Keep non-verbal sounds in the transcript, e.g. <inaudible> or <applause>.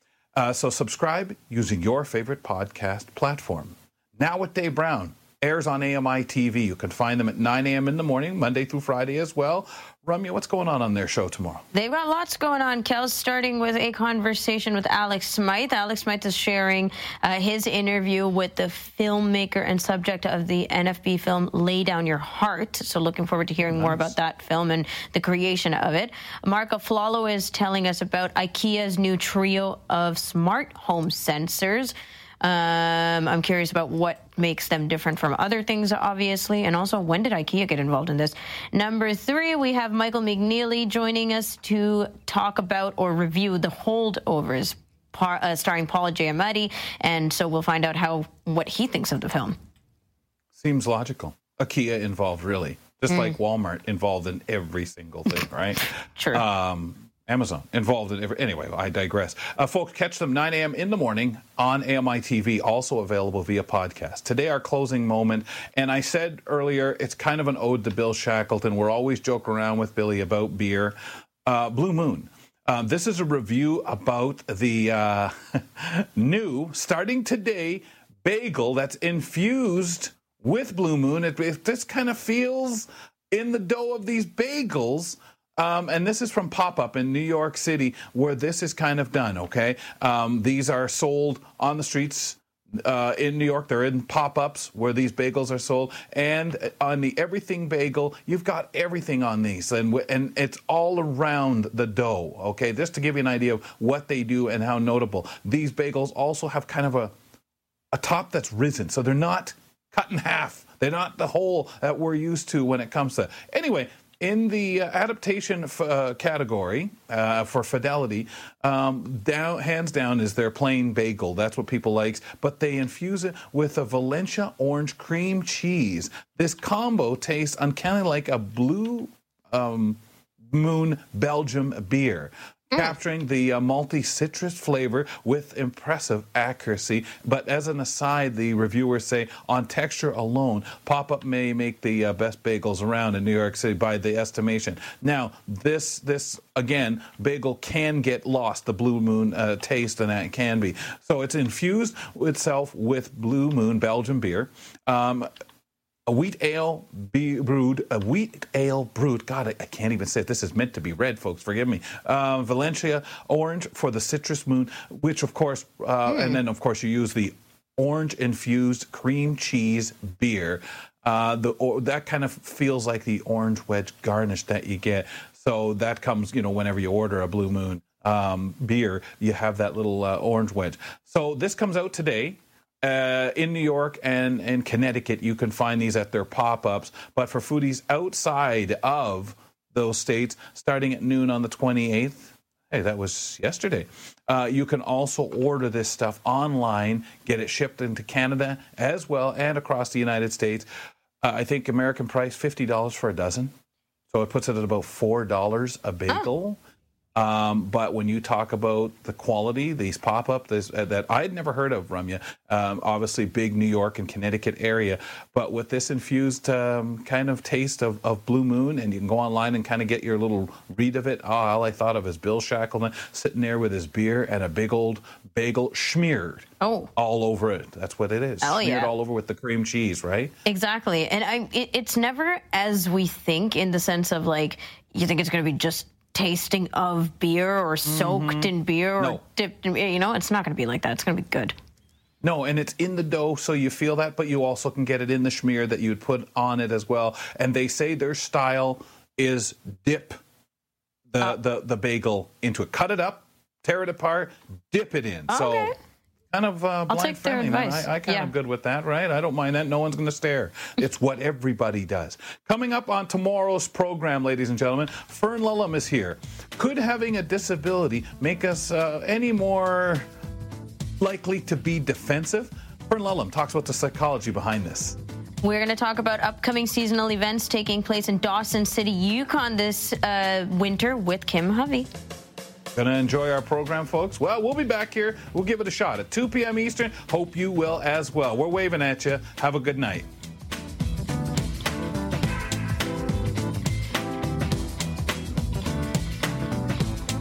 Uh, so subscribe using your favorite podcast platform. Now with Dave Brown airs on AMI TV. You can find them at 9 a.m. in the morning, Monday through Friday as well. Ramya, what's going on on their show tomorrow? They've got lots going on, Kels, starting with a conversation with Alex Smythe. Alex Smythe is sharing uh, his interview with the filmmaker and subject of the NFB film Lay Down Your Heart. So looking forward to hearing nice. more about that film and the creation of it. Marco Flalo is telling us about IKEA's new trio of smart home sensors. Um, I'm curious about what makes them different from other things, obviously, and also when did IKEA get involved in this? Number three, we have Michael McNeely joining us to talk about or review the holdovers. Par, uh, starring Paula Giamatti, and so we'll find out how what he thinks of the film. Seems logical. IKEA involved, really, just mm. like Walmart involved in every single thing, right? <laughs> True. Um, Amazon involved in every. Anyway, I digress. Uh, folks, catch them 9 a.m. in the morning on AMI TV, also available via podcast. Today, our closing moment, and I said earlier, it's kind of an ode to Bill Shackleton. We're always joking around with Billy about beer. Uh, Blue Moon. Um, this is a review about the uh, <laughs> new, starting today, bagel that's infused with Blue Moon. It, it just kind of feels in the dough of these bagels Um, and this is from Pop Up in New York City, where this is kind of done. Okay, um, these are sold on the streets uh, in New York. They're in pop ups where these bagels are sold. And on the Everything Bagel, you've got everything on these. And, and it's all around the dough. Okay, just to give you an idea of what they do and how notable. These bagels also have kind of a, a top that's risen. So they're not cut in half. They're not the hole that we're used to when it comes to. Anyway, in the uh, adaptation uh, category uh, for fidelity, um, down, hands down is their plain bagel. That's what people like. But they infuse it with a Valencia orange cream cheese. This combo tastes uncannily like a blue um, moon Belgium beer. Mm. capturing the uh, multi citrus flavor with impressive accuracy. But as an aside, the reviewers say on texture alone, Pop Up may make the uh, best bagels around in New York City by the estimation. Now, this this again, bagel can get lost, the Blue Moon uh, taste, and that can be. So it's infused itself with Blue Moon Belgian beer. Um, a wheat ale brewed, a wheat ale brewed. God, I, I, can't even say it. This is meant to be read, folks. Forgive me. Uh, Valencia orange for the citrus moon, which of course, uh, mm. and then of course you use the orange infused cream cheese beer. Uh, the or, that kind of feels like the orange wedge garnish that you get. So that comes, you know, whenever you order a Blue Moon um, beer, you have that little uh, orange wedge. So this comes out today uh, in New York and, and Connecticut, you can find these at their pop ups. But for foodies outside of those states, starting at noon on the 28th, hey, that was yesterday, uh, you can also order this stuff online, get it shipped into Canada as well and across the United States. Uh, I think American price $50 for a dozen. So it puts it at about $4 a bagel. Oh. Um, but when you talk about the quality, these pop up uh, that I'd never heard of, Ramya, um, obviously big New York and Connecticut area, but with this infused um, kind of taste of, of, Blue Moon, and you can go online and kind of get your little read of it. Oh, all I thought of is Bill Shackleton sitting there with his beer and a big old bagel smeared. Oh, all over it. That's what it is. Oh, smeared yeah. all over with the cream cheese, right? Exactly. And I, it, it's never as we think in the sense of like you think it's going to be just tasting of beer or soaked mm-hmm. in beer or no. dipped in you know it's not going to be like that it's going to be good no, and it's in the dough, so you feel that, but you also can get it in the schmear that you'd put on it as well. And they say their style is dip the uh, the, the bagel into it, cut it up, tear it apart, dip it in. Okay. So kind of uh, I'll take friendly. advice. I, I kind yeah. of good with that, right? I don't mind that. No one's going to stare. It's what everybody does. Coming up on tomorrow's program, ladies and gentlemen, Fern Lulham is here. Could having a disability make us uh, any more likely to be defensive? Fern Lulham talks about the psychology behind this. We're going to talk about upcoming seasonal events taking place in Dawson City, Yukon this uh, winter with Kim Hovey. Gonna enjoy our program, folks? Well, we'll be back here. We'll give it a shot at 2 p.m. Eastern. Hope you will as well. We're waving at you. Have a good night.